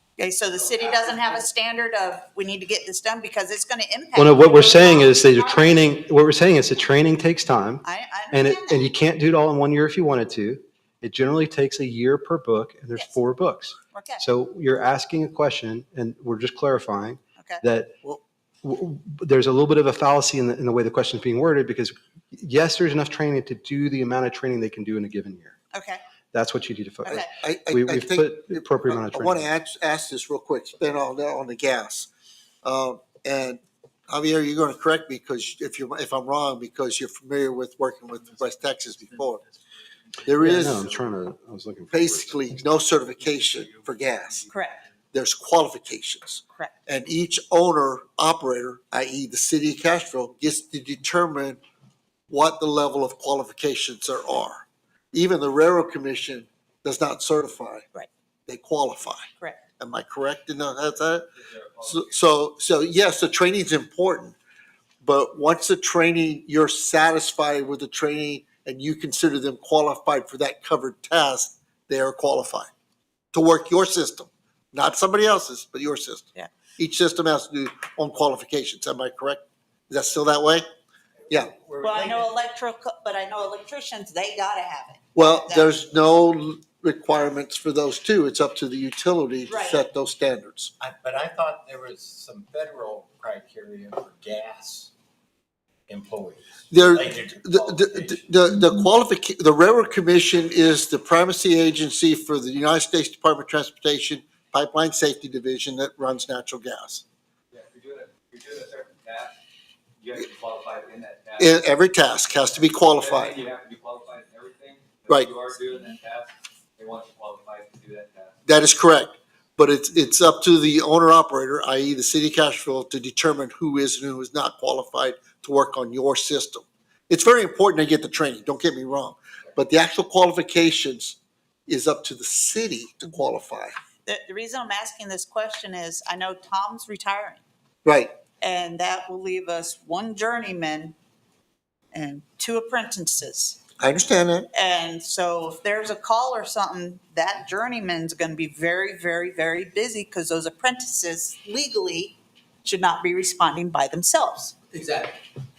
Okay, so the city doesn't have a standard of, we need to get this done because it's gonna impact. Well, no, what we're saying is that your training, what we're saying is the training takes time. I, I And it, and understand you can't do it all in one year if you wanted to. It generally takes a year per book and there's Yes. four books. that. Okay, So you're asking a question and we're just clarifying okay. that Well- w- w- there's a little bit of a fallacy in the, in the way the question's being worded because yes, there's enough training to do the amount of training they can do in a given year. Okay, That's what you need to okay. focus. I, I, We, I we've think. put the appropriate amount of I training. want to ask, ask this real quick, spin on, that- on the gas. Um, And Javier, you're going to correct me because if you're, if I'm wrong, because you're familiar with working with West Texas before. There Yeah, is no, I'm trying to, I was looking. for words. basically no certification for gas. Correct, There's qualifications. correct. And each owner operator, i.e. the city of Castro, gets to determine what the level of qualifications there are. Even the railroad commission does not certify. Right. They qualify. Correct. Am I correct in that? that- if they're all- So- So, so yes, the training's important, but once the training, you're satisfied with the training and you consider them qualified for that covered task, they are qualified to work your system, not somebody else's, but your system. Yeah. Each system has to do own qualifications. Am I correct? Is that still that way? Yeah. We're Well, I thinking- know electrical, but I know electricians, they gotta have it. Well, Yeah. there's no requirements for those two. It's up to the utility to Right. set those standards. I, but I thought there was some federal criteria for gas employees. There, related to The, qualification. the, the qualific, the Railroad Commission is the primacy agency for the United States Department of Transportation Pipeline Safety Division that runs natural gas. Yeah, if you're doing it, if you're doing a certain task, you have to be qualified in that task. E- Every task has to be qualified. Everything, You have to be qualified in everything. If Right. You are doing that task, they want you qualified to do that task. That is correct. But it's, it's up to the owner operator, i.e. the city of Castroville, to determine who is and who is not qualified to work on your system. It's very important to get the training, don't get me wrong, but the actual qualifications is up to the city to qualify. The, the reason I'm asking this question is I know Tom's retiring Right. and that will leave us one journeyman and two apprentices. I understand that. And so if there's a call or something, that journeyman's gonna be very, very, very busy because those apprentices legally should not be responding by themselves. Exactly.